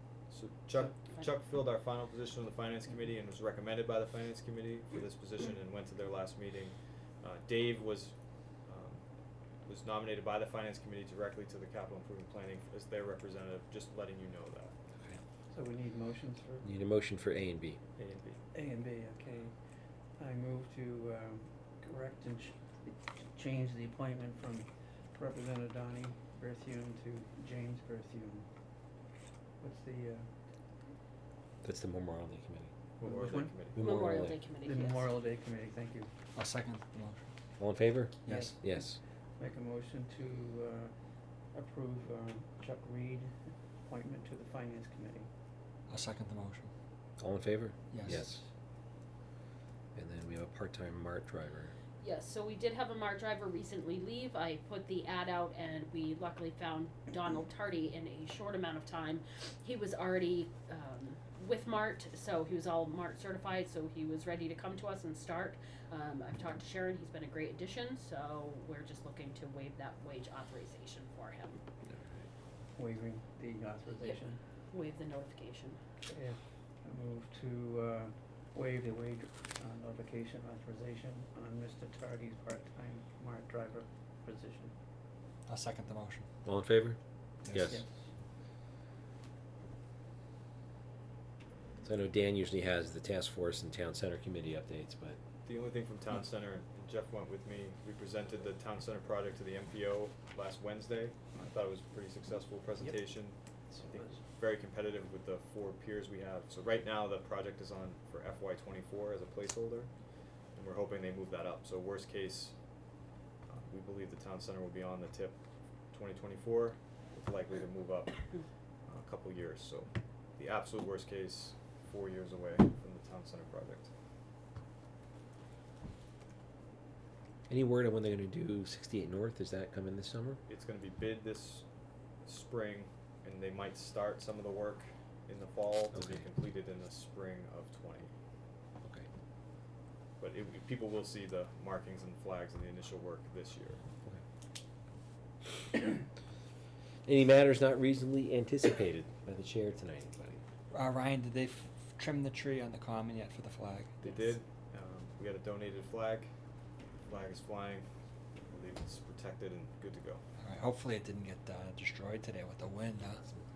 So Chuck, Chuck filled our final position on the finance committee and was recommended by the finance committee for this position and went to their last meeting. Uh, Dave was, um, was nominated by the finance committee directly to the capital improvement planning as their representative, just letting you know that, So we need motions for Need a motion for A and B. A and B. A and B, okay. I move to um, correct and ch- change the appointment from Representative Donnie Berthium to James Berthium. What's the, uh, That's the Memorial Day Committee. Which Memorial Day one? Committee. Memorial Day Committee. the yes. Memorial Day Committee, thank you. I'll second the motion. All in favor? Yes. Yes. Make a motion to uh, approve um, Chuck Reed appointment to the Finance Committee. I'll second the motion. All in favor? Yes. And then we have a part-time MART driver. Yes, so we did have a MAR driver recently leave. I put the ad out and we luckily found Donald Tardy in a short amount of time. He was already um, with MART, so he was all MART certified, so he was ready to come to us and start. Um, I've talked to Sharon, he's been a great addition, so we're just looking to waive that wage authorization for him, Waiving the authorization. waive the notification. Yeah. I move to uh, waive the wage uh, notification authorization on Mr. Tardy's part-time mart driver position. I'll second the motion. All in favor? Yes. So I know Dan usually has the task force and town center committee updates, but The only thing from Hmm. town center, and Jeff went with me, we presented the town center project to the MPO last Wednesday. I thought it was a pretty successful presentation. Yes, I it think was. very competitive with the four peers we have. So right now, the project is on for FY twenty-four as a placeholder, and we're hoping they move that up. So worst case, uh, we believe the town center will be on the tip twenty twenty-four, it's likely to move up uh, a couple years. So the absolute worst case, four years away from the town center project. any word on when they're gonna do sixty-eight North? Is that coming this summer? It's gonna be bid this spring, and they might start some of the work in the fall to be Okay. completed in the spring of twenty. Okay, But it, people will see the markings and flags of the initial work this year. okay. Any matters not reasonably anticipated by the chair tonight, anybody? Uh, Ryan, did they f- trim the tree on the common yet for the flag? They did. Um, we got a donated flag. Flag is flying. I believe it's protected and good to go. All right. Hopefully, it didn't get uh, destroyed today with the wind. Huh?